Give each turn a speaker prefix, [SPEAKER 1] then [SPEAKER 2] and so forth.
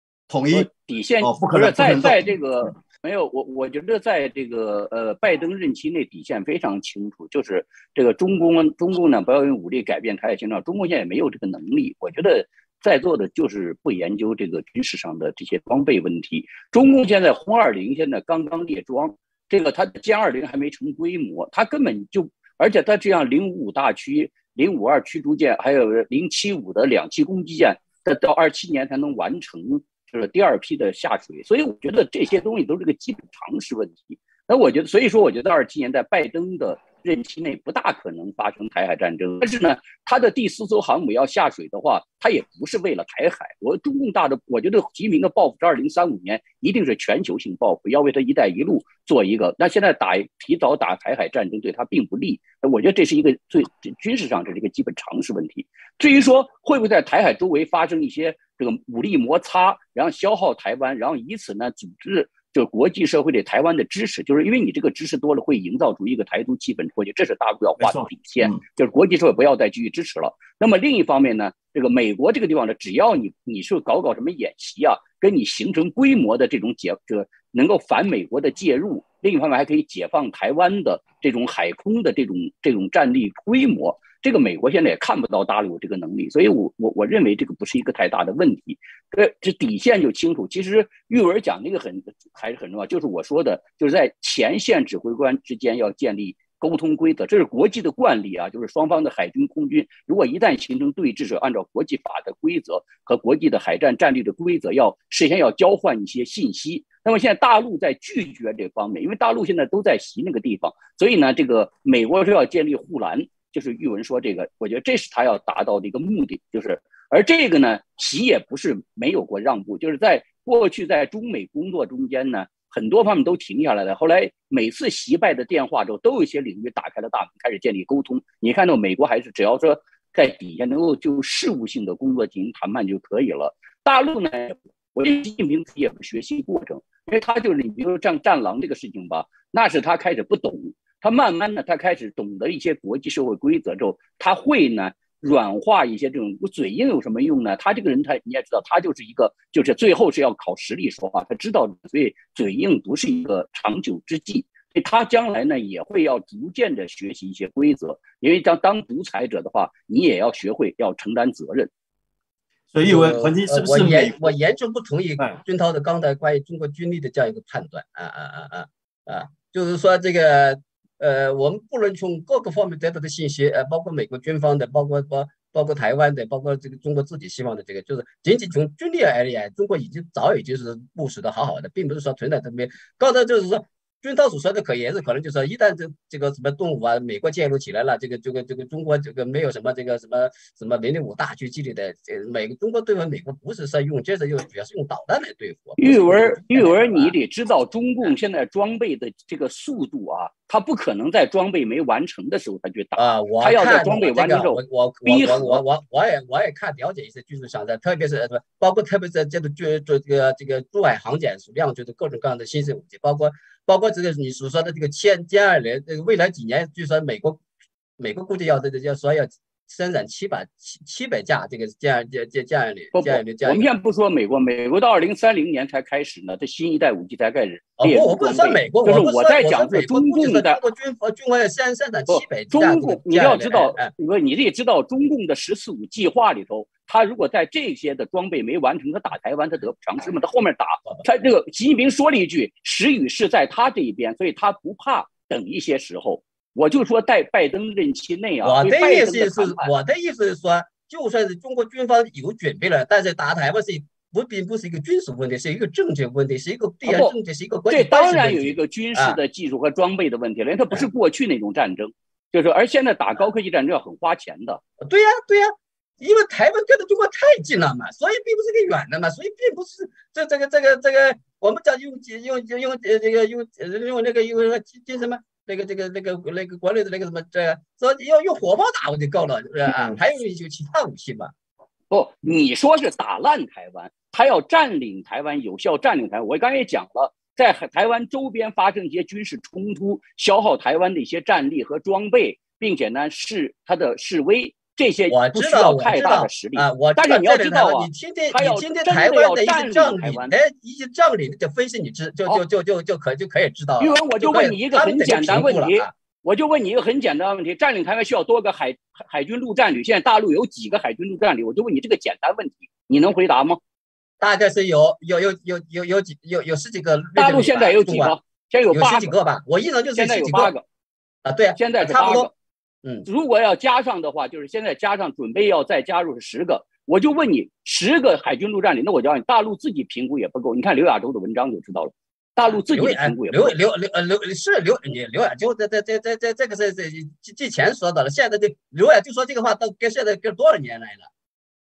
[SPEAKER 1] 统一
[SPEAKER 2] 底线哦
[SPEAKER 1] 不
[SPEAKER 2] 是在在这个没有我，我觉得在这个呃拜登任期内底线非常清楚，就是这个中共中共呢不要用武力改变台海现状，中共现在也没有这个能力。我觉得在座的就是不研究这个军事上的这些装备问题。中共现在轰二零现在刚刚列装，这个它歼二零还没成规模，它根本就而且它这样零五五大驱。零五二驱逐舰，还有零七五的两栖攻击舰，到到二七年才能完成，就是第二批的下水。所以我觉得这些东西都是个基本常识问题。那我觉得，所以说我觉得二七年在拜登的。任期内不大可能发生台海战争，但是呢，他的第四艘航母要下水的话，他也不是为了台海。我中共大的，我觉得习近平的报复是二零三五年一定是全球性报复，要为他“一带一路”做一个。那现在打提早打台海战争对他并不利，我觉得这是一个最军事上这是一个基本常识问题。至于说会不会在台海周围发生一些这个武力摩擦，然后消耗台湾，然后以此呢组织。就国际社会对台湾的支持，就是因为你这个支持多了，会营造出一个台独气氛出去，这是大陆要画的底线，就是国际社会不要再继续支持了。那么另一方面呢，这个美国这个地方呢，只要你你是搞搞什么演习啊，跟你形成规模的这种解，这个能够反美国的介入，另一方面还可以解放台湾的这种海空的这种这种战力规模。这个美国现在也看不到大陆有这个能力，所以我我我认为这个不是一个太大的问题，这这底线就清楚。其实玉文讲那个很还是很重要，就是我说的，就是在前线指挥官之间要建立沟通规则，这是国际的惯例啊。就是双方的海军、空军，如果一旦形成对峙，是按照国际法的规则和国际的海战战略的规则，要事先要交换一些信息。那么现在大陆在拒绝这方面，因为大陆现在都在袭那个地方，所以呢，这个美国是要建立护栏。就是玉文说这个，我觉得这是他要达到的一个目的，就是而这个呢，习也不是没有过让步，就是在过去在中美工作中间呢，很多方面都停下来了。后来每次习拜的电话之后，都有一些领域打开了大门，开始建立沟通。你看到美国还是只要说在底下能够就事务性的工作进行谈判就可以了。大陆呢，我觉得习近平也不学习过程，因为他就是你比如说像战狼这个事情吧，那是他开始不懂。他慢慢的，他开始懂得一些国际社会规则之后，他会呢软化一些这种嘴硬有什么用呢？他这个人，他你也知道，他就是一个，就是最后是要靠实力说话。他知道，所以嘴硬不是一个长久之计。所以他将来呢，也会要逐渐的学习一些规则，因为当当独裁者的话，你也要学会要承担责任。
[SPEAKER 1] 所以，我黄金是不是？
[SPEAKER 3] 我严我严重不同意军涛的刚才关于中国军力的这样一个判断。啊啊啊啊啊！就是说这个。呃，我们不能从各个方面得到的信息，呃，包括美国军方的，包括包包括台湾的，包括这个中国自己希望的这个，就是仅仅从军力而言，中国已经早已经是部署的好好的，并不是说存在这边。刚才就是说，军涛所说的可也是可能就是说，一旦这这个什么动武啊，美国介入起来了，这个这个这个中国这个没有什么这个什么什么零零五大狙击类的，这美国中国对付美国不是说用，这是用主要是用导弹来对付。
[SPEAKER 2] 玉文，玉文，你得知道中共现在装备的这个速度啊，他不可能在装备没完成的时候他去打
[SPEAKER 3] 啊，我
[SPEAKER 2] 他要在装备完成之后
[SPEAKER 3] 我我我我我我也我也看了解一些军事上的，特别是包括特别是这个军这个这个驻海航检数量，就是各种各样的新式武器，包括。包括这个你所说的这个歼歼二零，这个未来几年据说美国美国估计要这个要说要生产七百七七百架这个歼二歼歼歼二零。
[SPEAKER 2] 不不，我们先不说美国，美国到二零三零年才开始呢，这新一代武器才开始列
[SPEAKER 3] 入装备。
[SPEAKER 2] 就是我在讲是中共的
[SPEAKER 3] 军军方要先生产七百
[SPEAKER 2] 架。中共你要知道，不你得知道中共的“十四五”计划里头。他如果在这些的装备没完成，他打台湾他得不偿失嘛？他后面打他这个习近平说了一句：“时雨是在他这一边，所以他不怕等一些时候。”我就说在拜登任期内啊，
[SPEAKER 3] 我的意思是，我的意思是说，就算是中国军方有准备了，但是打台湾是不并不是一个军事问题，是一个政治问题，是一个地缘政治，是一个关
[SPEAKER 2] 这当然有一个军事的技术和装备的问题了，因为它不是过去那种战争，就是而现在打高科技战争要很花钱的。
[SPEAKER 3] 对呀，对呀。因为台湾跟着中国太近了嘛，所以并不是个远的嘛，所以并不是这这个这个这个，我们讲用用用用呃这个用用那个用那个叫什么那个这个那个那个国内的那个什么这说要用火炮打我就够了，是不是啊？还有就其他武器嘛？
[SPEAKER 2] 不，你说是打烂台湾，他要占领台湾，有效占领台湾。我刚才也讲了，在台湾周边发生一些军事冲突，消耗台湾的一些战力和装备，并且呢是他的示威。这些我知道太大的实力
[SPEAKER 3] 啊！我
[SPEAKER 2] 但是你要知道
[SPEAKER 3] 啊，你今天你今天台湾的一些将领，哎，一些将领的分析，你知就就就就就可就可以知道。
[SPEAKER 2] 因为我就问你一个很简单问题，我就问你一个很简单的问题：占领台湾需要多个海海军陆战旅？现在大陆有几个海军陆战旅？我就问你这个简单问题，你能回答吗？
[SPEAKER 3] 大概是有有有有有有几有有十几个。
[SPEAKER 2] 大陆现在有几个？现在有
[SPEAKER 3] 十几个吧？我印象就是
[SPEAKER 2] 现在有八个
[SPEAKER 3] 啊，对啊，
[SPEAKER 2] 现在
[SPEAKER 3] 差不多。嗯，
[SPEAKER 2] 如果要加上的话，就是现在加上，准备要再加入是十个。我就问你，十个海军陆战里，那我叫你大陆自己评估也不够。你看刘亚洲的文章就知道了，大陆自己评估也不
[SPEAKER 3] 够。刘刘刘呃刘是刘你刘亚洲在在在在在这个是在之前说到了，现在这刘亚洲说这个话都跟现在跟多少年来了？